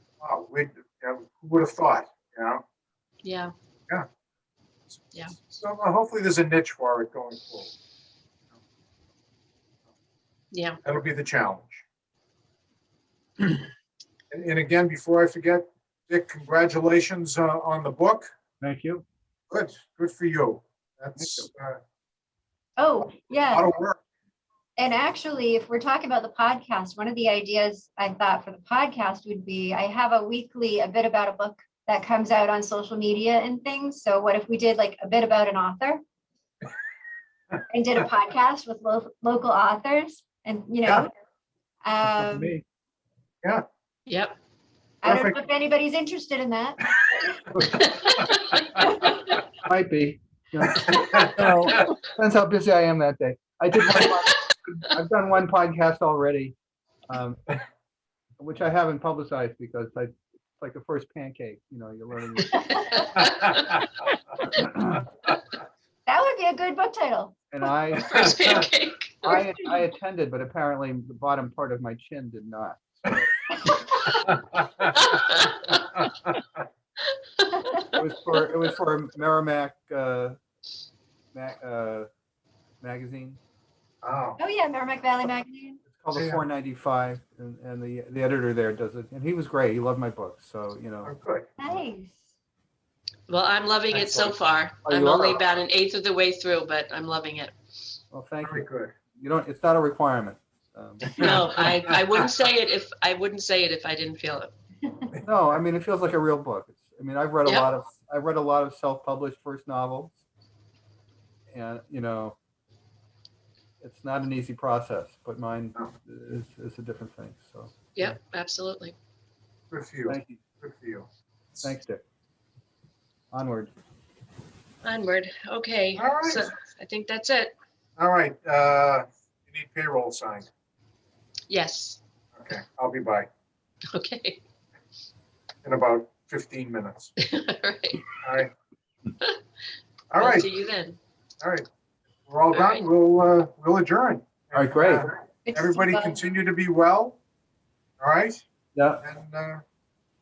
wow, we, who would have thought, you know? Yeah, Yeah. So uh, hopefully there's a niche for it going forward. yeah. That'll be the challenge. And, and again, before I forget, Dick, congratulations uh, on the book. Thank you. Good, good for you. That's uh, Oh, a yeah. lot of work. And actually, if we're talking about the podcast, one of the ideas I thought for the podcast would be I have a weekly, a bit about a book that comes out on social media and things. So what if we did like a bit about an author? And did a podcast with lo- local authors and, you know. That's up to Um, me. Yep. I don't Perfect. know if anybody's interested in that. Might be. Yeah. No, Depends how busy I am that day. I did, one pod- I've done one podcast already, um, which I haven't publicized because I, it's like the first pancake, you know, you're learning. That would be a good book title. And I, First pancake. I, I attended, but apparently the bottom part of my chin did not. It was for, it was for Merrimack, uh, ma- uh, magazine. Oh, Oh, yeah, Merrimack Valley Magazine. It's called the Yeah. 495, and, and the the editor there does it, and he was great. He loved my book, so you know. oh, good. Nice. Well, I'm loving it so Excellent. far. Oh, I'm you only are. about an eighth of the way through, but I'm loving it. Well, thank Very you. good. You don't. It's not a requirement. Um, No, I, I wouldn't say it if, I wouldn't say it if I didn't feel it. no, I mean it feels like a real book. It's, I mean I've read a Yeah. lot of I've read a lot of self-published first novels, and you know, it's not an easy process, but mine is is a different thing. So Yep, absolutely. Good for you. thank you. Good for you. Thanks, Dick. Onward. Onward. Okay. All right. So I think that's it. All right, uh, you need payroll signed. Yes. Okay, I'll be by Okay. in about 15 minutes. All right. All right. All I'll right, See you then. all right. We're all right. done. We'll, uh, we'll adjourn. All right, great. Uh, Good to see you Everybody both. continue to be well. All right, Yeah. and, uh,